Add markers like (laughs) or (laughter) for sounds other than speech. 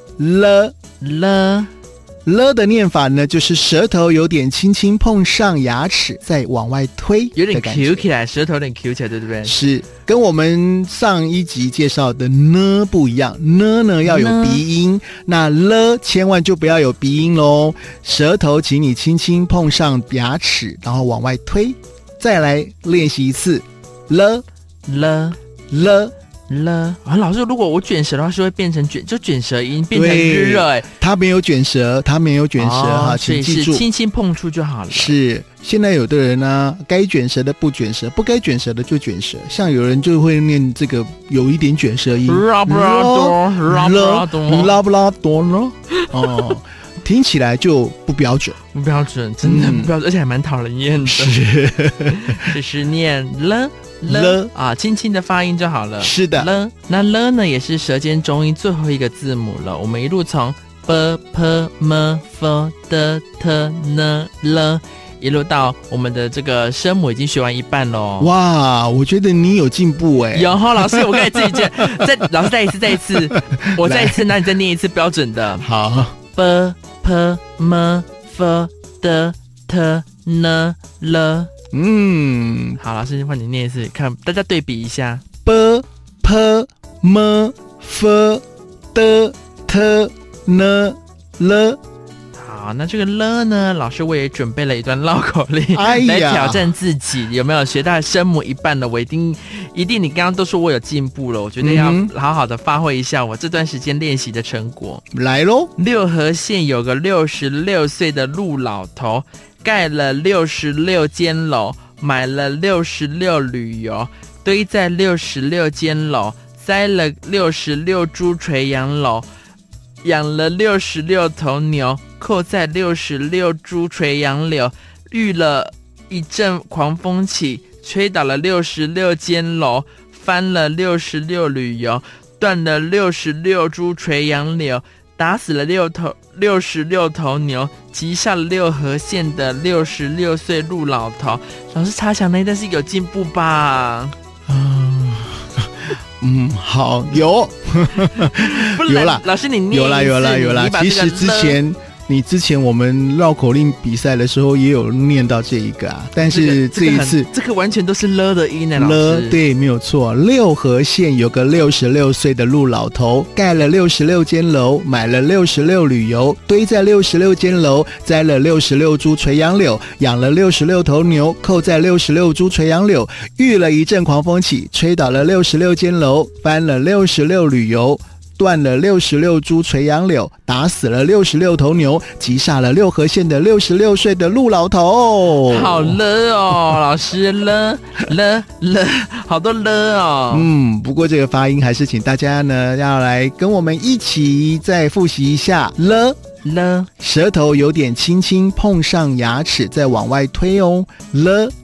了了，了的念法呢，就是舌头有点轻轻碰上牙齿，再往外推，有点 Q 起来，舌头有点 Q 起来，对不对？是跟我们上一集介绍的呢不一样，呢呢要有呢鼻音，那了千万就不要有鼻音喽。舌头请你轻轻碰上牙齿，然后往外推。再来练习一次，了了了，了啊，老师，如果我卷舌的话，是会变成卷，就卷舌音变成对日热哎，它没有卷舌，它没有卷舌哦哈，所请以记是住。轻轻碰触就好了。是，现在有的人呢、该卷舌的不卷舌，不该卷舌的就卷舌。像有人就会念这个有一点卷舌音，拉布拉多，拉布拉多，拉布拉多呢？哦，听起来就不标准。不标准，真的嗯不标准，而且还蛮讨人厌的。是就是念了了了啊，轻轻的发音就好了。 (laughs) 是的，了，那了呢也是舌尖中音最后一个字母了。我们一路从 b p m f d t n l，一路到我们的这个声母已经学完一半喽。哇，我觉得你有进步哎。有哈，老师，我刚才自己讲，再老师再一次，再一次，我再一次，那你再念一次标准的好， b p m f d t n l。嗯好，老师换你念一次，看大家对比一下。 ，b p m f d t n l，好，那这个了呢？老师，我也准备了一段绕口令、哎呀来挑战自己，有没有学到声母一半的？我一定一定，你刚刚都说我有进步了，我觉得要嗯好好的发挥一下我这段时间练习的成果。来喽。六合县有个六十六岁的陆老头，盖了六十六间楼，买了六十六旅游，堆在六十六间楼，栽了六十六株垂杨柳，养了六十六头牛，扣在六十六株垂杨柳，遇了一阵狂风起，吹倒了六十六间楼，翻了六十六旅游，断了六十六株垂杨柳，打死了六头六十六头牛，骑上了六合县的六十六岁陆老头。老师查想那一段是有进步吧？ (laughs) 嗯，好，有不然有啦老师你念有啦一次有啦有啦你。把其这个实之了前你之前我们绕口令比赛的时候也有念到这一个啊，但是这这个一很次这个完全都是了的音呢，欸老了师，。对，没有错。六合县有个六十六岁的陆老头，盖了六十六间楼，买了六十六旅游，堆在六十六间楼，栽了六十六株垂杨柳，养了六十六头牛，扣在六十六株垂杨柳，遇了一阵狂风起，吹倒了六十六间楼，翻了六十六旅游。断了六十六株垂杨柳，打死了六十六头牛，击杀了六合县的六十六岁的陆老头。好了哦，老师了了了，好多了哦。嗯，不过这个发音还是请大家呢要来跟我们一起再复习一下了。了舌头有点轻轻碰上牙齿，再往外推哦。了